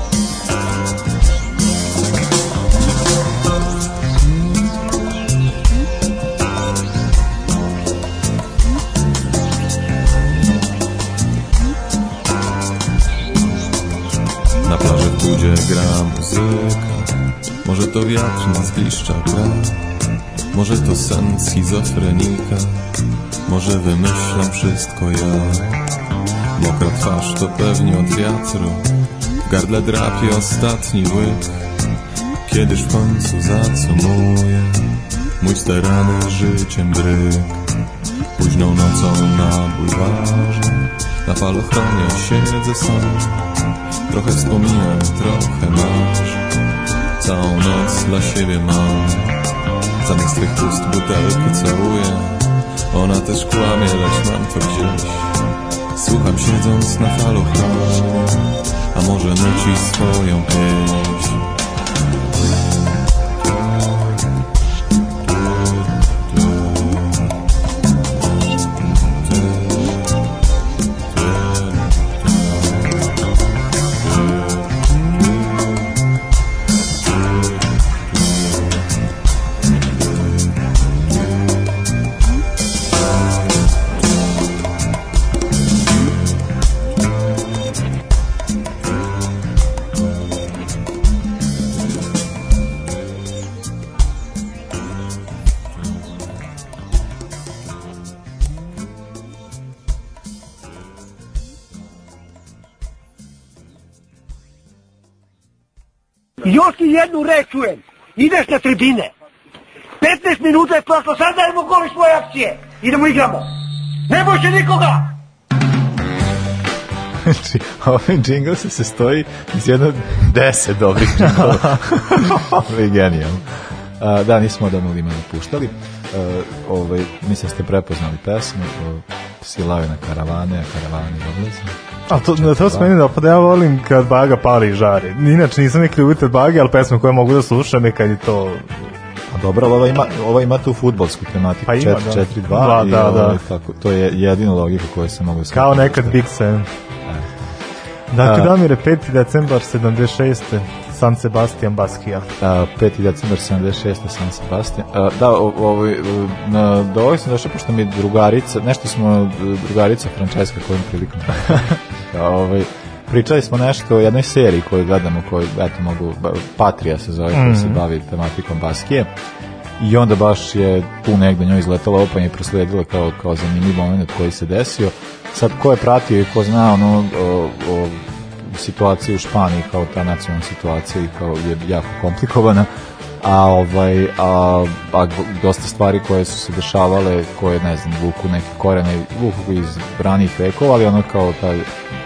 gra muzyka. Może to wiatr na zgliszcza gra. Może to sen schizofrenika. Może wymyślam wszystko ja. Mokra twarz to pewnie od wiatru. W gardle drapie ostatni łyk. Kiedyż w końcu zacumuję? Mój sterany życiem bryk. Późną nocą na bulwarze Na falochronie siedzę sam Trochę wspominam, trochę masz. Całą noc dla siebie mam. Zamiast twych ust butelkę całuję Ona też kłamie, lecz mam to gdzieś. Słucham siedząc na falochronie. A może nuci swoją pieśń jednu reč čujem. Ideš na tribine. 15 minuta je prošlo, sad dajemo gol iz svoje akcije. Idemo igramo. Ne može nikoga! Znači, ovaj džingl se sastoji iz jedno deset dobrih džinglova. Ovo je genijalno. A, da, nismo odavno limano puštali. A, ovaj, mislim da ste prepoznali pesmu. O, Svi lave na karavane, a karavane odlaze. A to, na to se meni dopada, ja volim kad baga pali i žari. Inače nisam neki ljubitelj bage, ali pesma koje mogu da slušam je kad je to... A dobro, ali ova ima, ova ima tu futbolsku tematiku, Pa ima, 4-4-2 da. i Da, da, ovaj, tako, to je jedina logika koju se mogu shvatiti. Kao nekad Big Sam. Dakle, A- Damire, 5. decembar 76. San Sebastian Baskija. A, 5. decembar 76. San Sebastian. A, da, ovaj, na, do ovog sam došao, pošto mi drugarica, nešto smo, drugarica Francesca kojom prilikom. A, ovaj, pričali smo nešto o jednoj seriji koju gledamo, koju, eto, mogu, Patria se zove, koja se Mhm. bavi tematikom Baskije. I onda baš je tu negde njoj izletala opa i prosledila kao, kao zanimljiv moment koji se desio. Sad, ko je pratio i ko zna ono, o, o situaciji u Španiji kao ta nacionalna situacija i kao je jako komplikovana a ovaj a, a dosta stvari koje su se dešavale koje ne znam vuku neke korene vuku iz ranijih vekova ali ono kao taj